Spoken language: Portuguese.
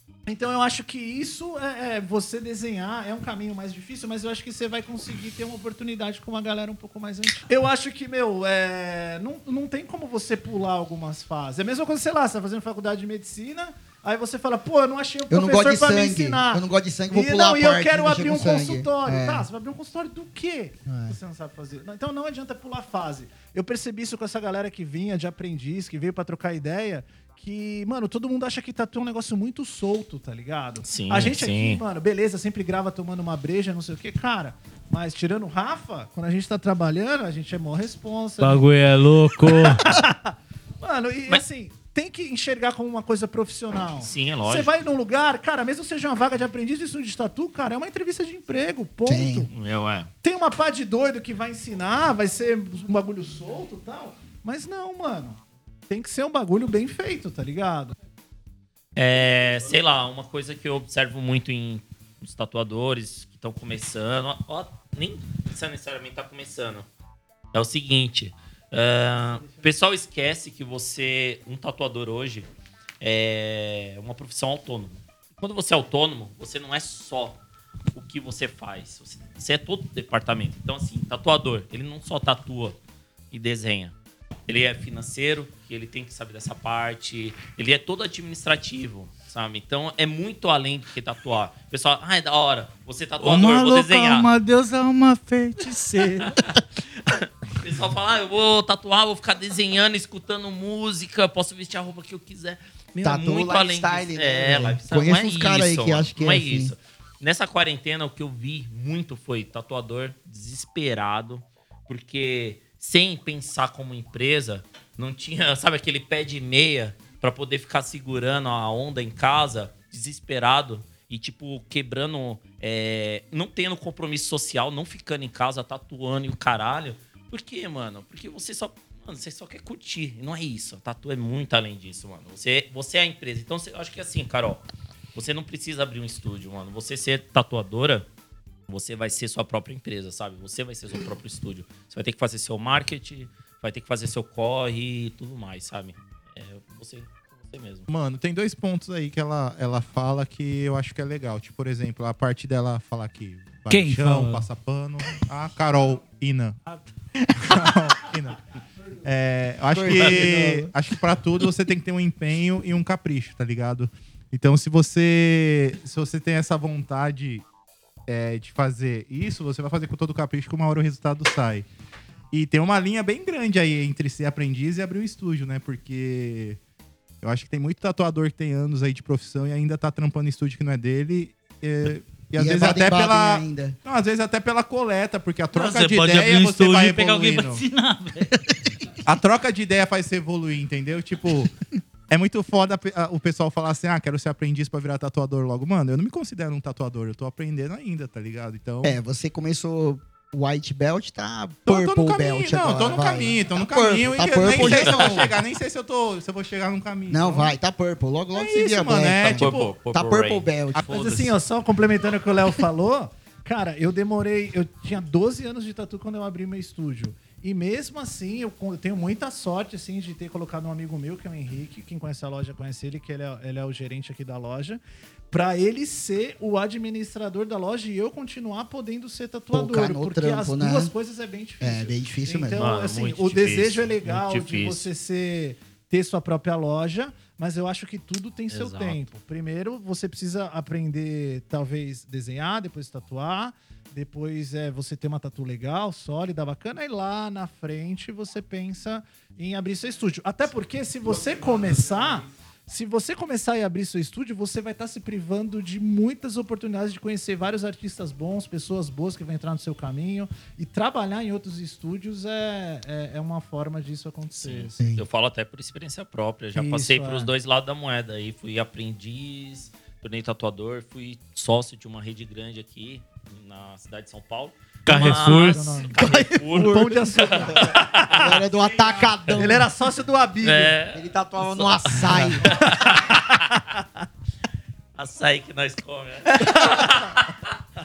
Então eu acho que isso é, é, você desenhar é um caminho mais difícil, mas eu acho que você vai conseguir ter uma oportunidade com uma galera um pouco mais antiga. Eu acho que, meu, é, não, não tem como você pular algumas fases. É a mesma coisa, sei lá, você tá fazendo faculdade de medicina, aí você fala, pô, eu não achei um Eu não professor gosto de pra me sangue. ensinar. Eu não gosto de sangue, vou E pular não, a e eu parte quero e mexer abrir com um sangue. consultório. É. Tá, você vai abrir um consultório do quê? Se Você não sabe fazer. Não, Então não adianta pular fase. Eu percebi isso com essa galera que vinha de aprendiz, que veio pra trocar ideia, que, mano, todo mundo acha que tatu é um negócio muito solto, tá ligado? Sim, A gente sim. aqui, mano, beleza, sempre grava tomando uma breja, não sei o quê, cara. Mas tirando o Rafa, quando a gente tá trabalhando, a gente é mó responsa. Bagulho é louco. Mano, e Mas- assim, tem que enxergar como uma coisa profissional. Sim, Você é lógico. vai num lugar, cara, mesmo que seja uma vaga de aprendiz de estudo de tatu, cara, é uma entrevista de emprego, ponto. Sim. Meu, é. Tem uma pá de doido que vai ensinar, vai ser um bagulho solto e tal. Mas não, mano. Tem que ser um bagulho bem feito, tá ligado? É, sei lá, uma coisa que eu observo muito em os tatuadores que estão começando, ó, ó, nem precisa necessariamente tá começando. É o seguinte, ah, o pessoal esquece que você, um tatuador hoje, é uma profissão autônoma. Quando você é autônomo, você não é só o que você faz, você, você é todo o departamento. Então, assim, tatuador, ele não só tatua e desenha. Ele é financeiro, que ele tem que saber dessa parte. Ele é todo administrativo, sabe? Então é muito além do que tatuar. O pessoal, ah, é da hora. Você tatuador, Uma vou louca, desenhar. uma deusa, uma feiticeira. O pessoal fala, ah, eu vou tatuar, vou ficar desenhando, escutando música, posso vestir a roupa que eu quiser. Meu, Tatu lifestyle, disso. né? É, lifestyle. Conheço não é uns cara aí isso, que mano. acho que Não é é, assim. isso. Nessa quarentena, o que eu vi muito foi tatuador desesperado, porque sem pensar como empresa, não tinha, sabe, aquele pé de meia pra poder ficar segurando a onda em casa, desesperado. E, tipo, quebrando. é, não tendo compromisso social, não ficando em casa, tatuando e o caralho. Por quê, mano? Porque você só. Mano, você só quer curtir. Não é isso. A tatu é muito além disso, mano. Você, você é a empresa. Então, você- eu acho que assim, Carol, você não precisa abrir um estúdio, mano. Você ser tatuadora, você vai ser sua própria empresa, sabe? Você vai ser seu próprio estúdio. Você vai ter que fazer seu marketing, vai ter que fazer seu corre e tudo mais, sabe? É você, você mesmo. Mano, tem dois pontos aí que ela, ela fala que eu acho que é legal. Tipo, por exemplo, a parte dela falar que vai Quem no chão, fala? passa pano. A Carol Ina. Carol Ina. É, eu acho que, acho que pra tudo você tem que ter um empenho e um capricho, tá ligado? Então, se você, se você tem essa vontade é, de fazer isso, você vai fazer com todo capricho que uma hora o resultado sai. E tem uma linha bem grande aí entre ser aprendiz e abrir um estúdio, né? Porque eu acho que tem muito tatuador que tem anos aí de profissão e ainda tá trampando em estúdio que não é dele. É, E, às é vezes até Baden-Baden pela. ainda. Não, às vezes até pela coleta, porque a troca Você de pode ideia abrir um você estúdio vai e pegar alguém pra evoluindo. ensinar, velho. A troca de ideia faz você evoluir, entendeu? Tipo, é muito foda pe- a- o pessoal falar assim: ah, quero ser aprendiz pra virar tatuador logo. Mano, eu não me considero um tatuador, eu tô aprendendo ainda, tá ligado? Então. É, você começou white belt, tá Tô, purple tô no caminho, belt não, agora. tô no vai. caminho, tô no Tá caminho. purple, e tá eu nem purple, sei se eu vou então. chegar, nem sei se eu, tô, se eu vou chegar num caminho. Não, Então, vai, tá purple. Logo, logo É você isso, vira mano, black. é, tipo, tá purple belt. Mas assim, ó, só complementando o que o Léo falou, cara, eu demorei. Eu tinha 12 anos de tatu quando eu abri meu estúdio. E mesmo assim, eu, con- eu tenho muita sorte, assim, de ter colocado um amigo meu, que é o Henrique. Quem conhece a loja conhece ele, que ele é, ele é o gerente aqui da loja. Pra ele ser o administrador da loja e eu continuar podendo ser tatuador. Focar no porque trampo, as né? duas coisas é bem difícil. É, bem difícil mesmo. Então, Mano, assim, o Ah, muito difícil, desejo é legal muito de difícil. você ser, ter sua própria loja, mas eu acho que tudo tem seu Exato. tempo. Primeiro, você precisa aprender, talvez, desenhar, depois tatuar, depois é você ter uma tatu legal, sólida, bacana, e lá na frente você pensa em abrir seu estúdio. Até porque se você começar. Se você começar e abrir seu estúdio, você vai estar se privando de muitas oportunidades de conhecer vários artistas bons, pessoas boas que vão entrar no seu caminho. E trabalhar em outros estúdios é, é, é uma forma disso acontecer. assim. Eu falo até por experiência própria. Já Isso, passei é. pros dois lados da moeda aí. Fui aprendiz, tornei tatuador, fui sócio de uma rede grande aqui na cidade de São Paulo. Carrefour. Mas- Carrefour. Pão de açúcar. Ele era do atacadão. Ele era sócio do Abílio. É, Ele tatuava no açaí. açaí que nós comemos.